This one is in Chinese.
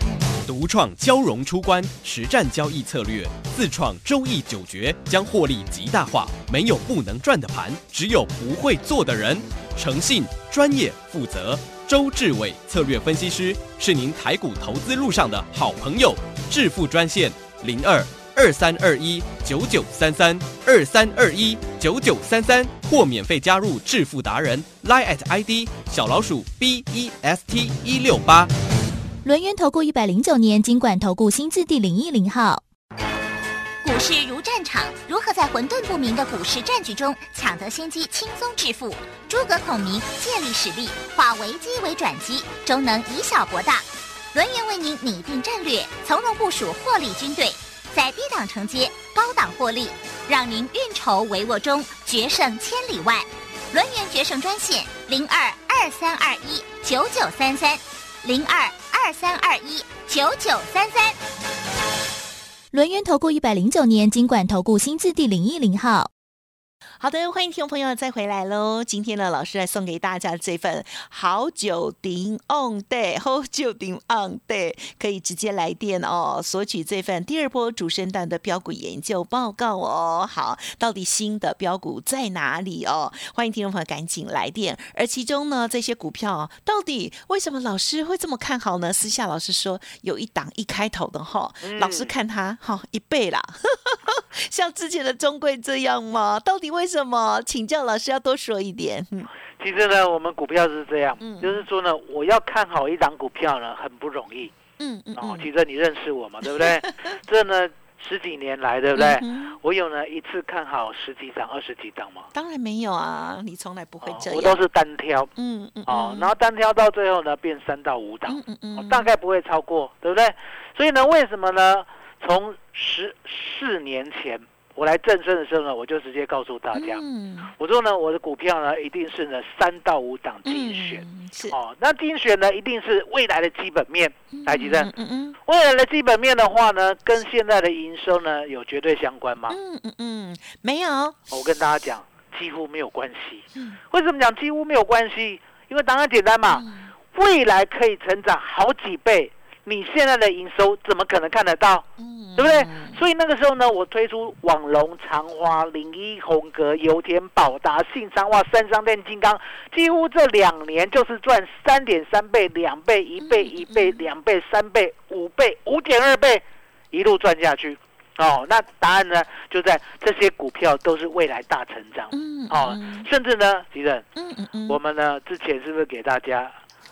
独创交融出关实战交易策略，自创周易九诀，将获利极大化。没有不能赚的盘，只有不会做的人。诚信、专业、负责，周志伟策略分析师是您台股投资路上的好朋友。致富专线零二二三二一九九三三二三二一九九三三，或免费加入致富达人 Line at ID 小老鼠 B E S T 一六八。轮源投顾一百零九年经管投顾新字第零一零号。股市如战场，如何在混沌不明的股市战局中抢得先机，轻松致富？诸葛孔明借力使力，化危机为转机，终能以小博大。轮源为您拟定战略，从容部署获利军队，在低档承接，高档获利，让您运筹帷幄中决胜千里外。轮源决胜专线零二二三二一九九三三零二二三二一九九三三。轮源投顾一百零九年经管投顾新字第零一零号。好的，欢迎听众朋友再回来喽！今天呢，老师来送给大家这份好酒顶 on day，好 酒顶 on day，可以直接来电哦，索取这份第二波主升段的标股研究报告哦。好，到底新的标股在哪里哦？欢迎听众朋友赶紧来电。而其中呢，这些股票啊，到底为什么老师会这么看好呢？私下老师说有一档一开头的哈、老师嗯看它哈、一倍啦，像之前的中贵这样吗？到底为什么？请教老师要多说一点。嗯其实呢，我们股票是这样嗯，就是说呢，我要看好一档股票呢，很不容易。嗯嗯哦，嗯，其实你认识 我嘛，对不对？这呢十几年来，对不对？嗯哼我有呢一次看好十几档、二十几档嘛，当然没有啊，你从来不会哦这我都样。是单挑嗯嗯哦，嗯然后单挑到最后呢变三到五档嗯，嗯哦嗯，大概不会超过，对不对？所以呢，为什么呢？从十四年前我来正身的时候呢，我就直接告诉大家，嗯我说呢，我的股票呢一定是呢三到五档精选。嗯是哦，那精选呢，一定是未来的基本面。来，吉正嗯，嗯未来的基本面的话呢，跟现在的营收呢有绝对相关吗？嗯嗯嗯嗯，没有。我跟大家讲，几乎没有关系嗯。为什么讲几乎没有关系？因为答案简单嘛，嗯未来可以成长好几倍，你现在的营收怎么可能看得到？嗯，对不对？所以那个时候呢，我推出网龙、长花、零一、红格、油田、宝达、信昌化、三商电、金刚，几乎这两年就是赚三点三倍、两倍、一倍、一倍、两倍、三倍、五倍、五点二倍，一路赚下去。哦，那答案呢，就在这些股票都是未来大成长。嗯，哦嗯，甚至呢，吉人，嗯嗯嗯，我们呢之前是不是给大家？